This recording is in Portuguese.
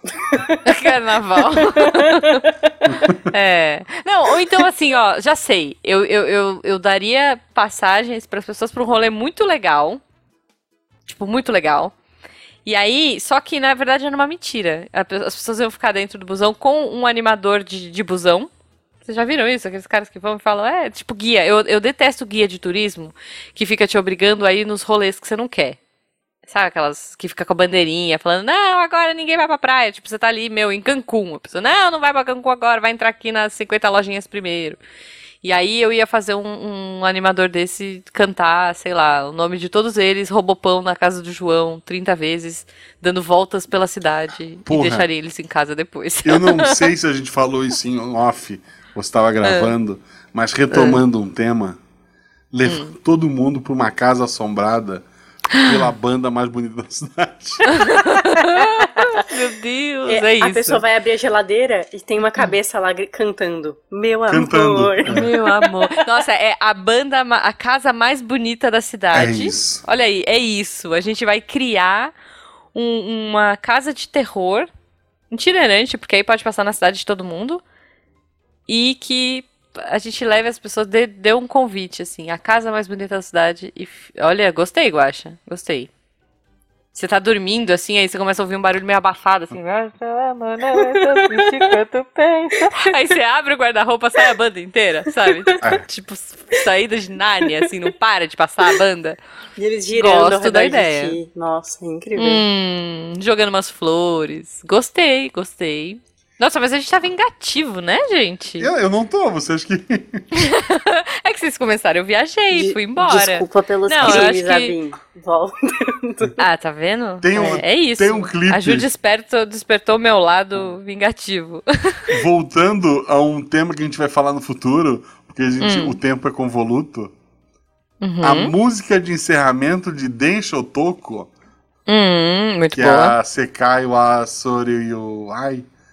Carnaval. é. Não, ou então assim, ó, já sei. Eu, eu, eu, eu daria passagens para as pessoas para um rolê muito legal. Tipo, muito legal. E aí, só que na verdade era uma mentira. A pe- As pessoas iam ficar dentro do busão com um animador de, de busão. Vocês já viram isso? Aqueles caras que vão e falam, é, tipo guia. Eu, eu detesto guia de turismo que fica te obrigando aí nos rolês que você não quer. Sabe aquelas que fica com a bandeirinha falando, não, agora ninguém vai pra praia. Tipo, você tá ali, meu, em Cancún. A pessoa, não, não vai pra Cancún agora, vai entrar aqui nas 50 lojinhas primeiro. E aí eu ia fazer um, um animador desse cantar, sei lá, o nome de todos eles, Robopão na casa do João, 30 vezes, dando voltas pela cidade Porra. e deixaria eles em casa depois. Eu não sei se a gente falou isso em off ou se É. estava gravando, mas retomando um tema, levou Hum. todo mundo para uma casa assombrada pela banda mais bonita da cidade. Meu Deus, É, é, isso. A pessoa vai abrir a geladeira e tem uma cabeça lá gri- cantando. Meu Cantando. amor. Meu amor. Nossa, é a banda, ma- a casa mais bonita da É cidade. isso. Olha aí, é isso. A gente vai criar um- uma casa de terror itinerante, porque aí pode passar na cidade de todo mundo. E que a gente leve as pessoas, dê, dê um convite, assim, a casa mais bonita da cidade. E, f- olha, gostei, Guaxa. Gostei. Você tá dormindo, assim, aí você começa a ouvir um barulho meio abafado, assim. é, tá aí você abre o guarda-roupa, sai a banda inteira, sabe? É. Tipo, saída de Narnia, assim, não para de passar a banda. E eles girando ao Gosto da redor ideia. de ti. Nossa, é incrível. Hum, jogando umas flores. Gostei, gostei. Nossa, mas a gente tá vingativo, né, gente? Eu, eu não tô, vocês que. É que vocês começaram, eu viajei, De- fui embora. Desculpa pelos Não, eu crimes, acho que- Abin. Volta. Ah, tá vendo? Tem um- é, é isso. tem um clipe. A Ju despertou, despertou o meu lado vingativo. Voltando a um tema que a gente vai falar no futuro, porque a gente, o tempo é convoluto. A Ah, música de encerramento de Densho Toco, Hum, muito que é boa. a Sekai wa Soryu Yo Ai,